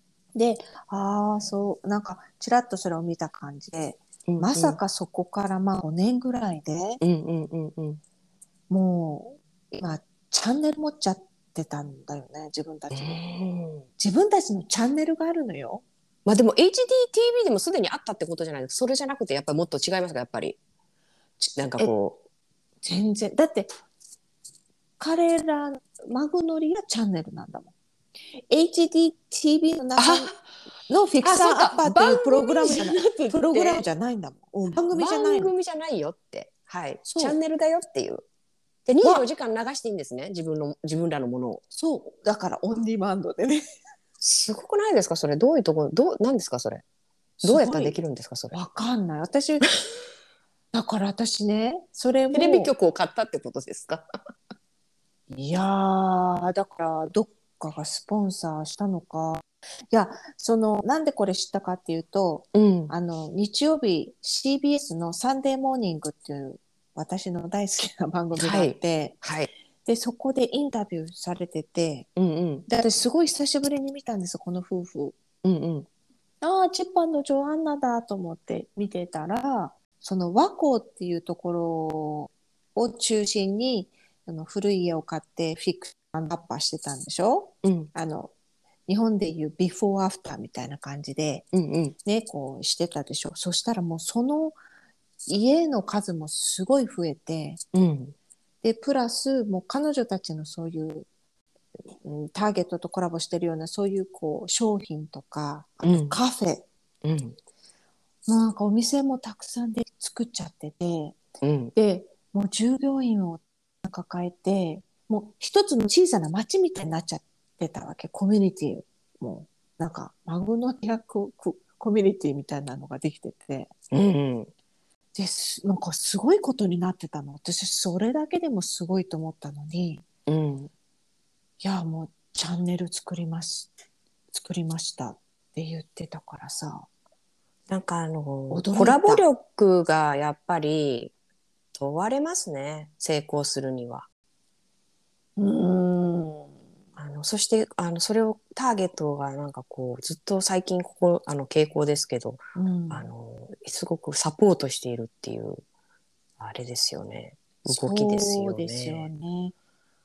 でああそうなんかちらっとそれを見た感じでまさ。かそこからまあ5年ぐらいでうんうんうんうん。もう今チャンネル持っちゃってたんだよね自分たちのうん自分たちのチャンネルがあるのよ。まあでも HDTV でもすでにあったってことじゃないですか。それじゃなくてやっぱりもっと違いますかやっぱり。ちなんかこ全然だって彼らマグノリアチャンネルなんだもん HDTV のう。中のフィクサーアッパーっていうプログラムじゃないいプログラムじじゃないんだもんうん番ゃ組じゃない番の組じゃないよって。はい。そうチャンネルだよっていう。で24時間流していいんですね。自分の自分らのものを。そうだからオンディマンドで ねすごくないですかそれ。どういうところどうなんですかそれ。どうやったらできるんですかそれ。わかんない 私だから私ねそれもテレビ局を買ったってことですか。いやーだからどっかがスポンサーしたのかいやそのなんでこれ知ったかっていうとうん。あの日曜日 CBS の「サンデーモーニング」っていう私の大好きな番組があって、はい。でそこでインタビューされててうんうん。で私すごい久しぶりに見たんですよこの夫婦。うんうん。ああチッパンのジョアンナだと思って見てたらその和光っていうところを中心にあの古い家を買ってフィクアンバッパーしてたんでしょうんあの、日本でいうビフォーアフターみたいな感じで、うんうんね、こうしてたでしょ。そしたらもうその家の数もすごい増えて、うんで、プラス、もう彼女たちのそういう、うんターゲットとコラボしてるような、そういうこう商品とか、あうとんカフェ、うんもうなんかお店もたくさんで作っちゃってて、うんで、もう従業員を抱えて、もう一つの小さな町みたいになっちゃってたわけ、コミュニティも。なんか、孫の部屋ココミュニティみたいなのができてて、うんですなんかすごいことになってたの。私、それだけでもすごいと思ったのに、うんいやもうチャンネル作ります作りましたって言ってたからさなんかあのコ驚いたラボ力がやっぱり問われますね成功するには。うーんあのそしてあのそれをターゲットがなんかこうずっと最近ここあの傾向ですけど、うんあのすごくサポートしているっていうあれですよね動きですよね。そうですよね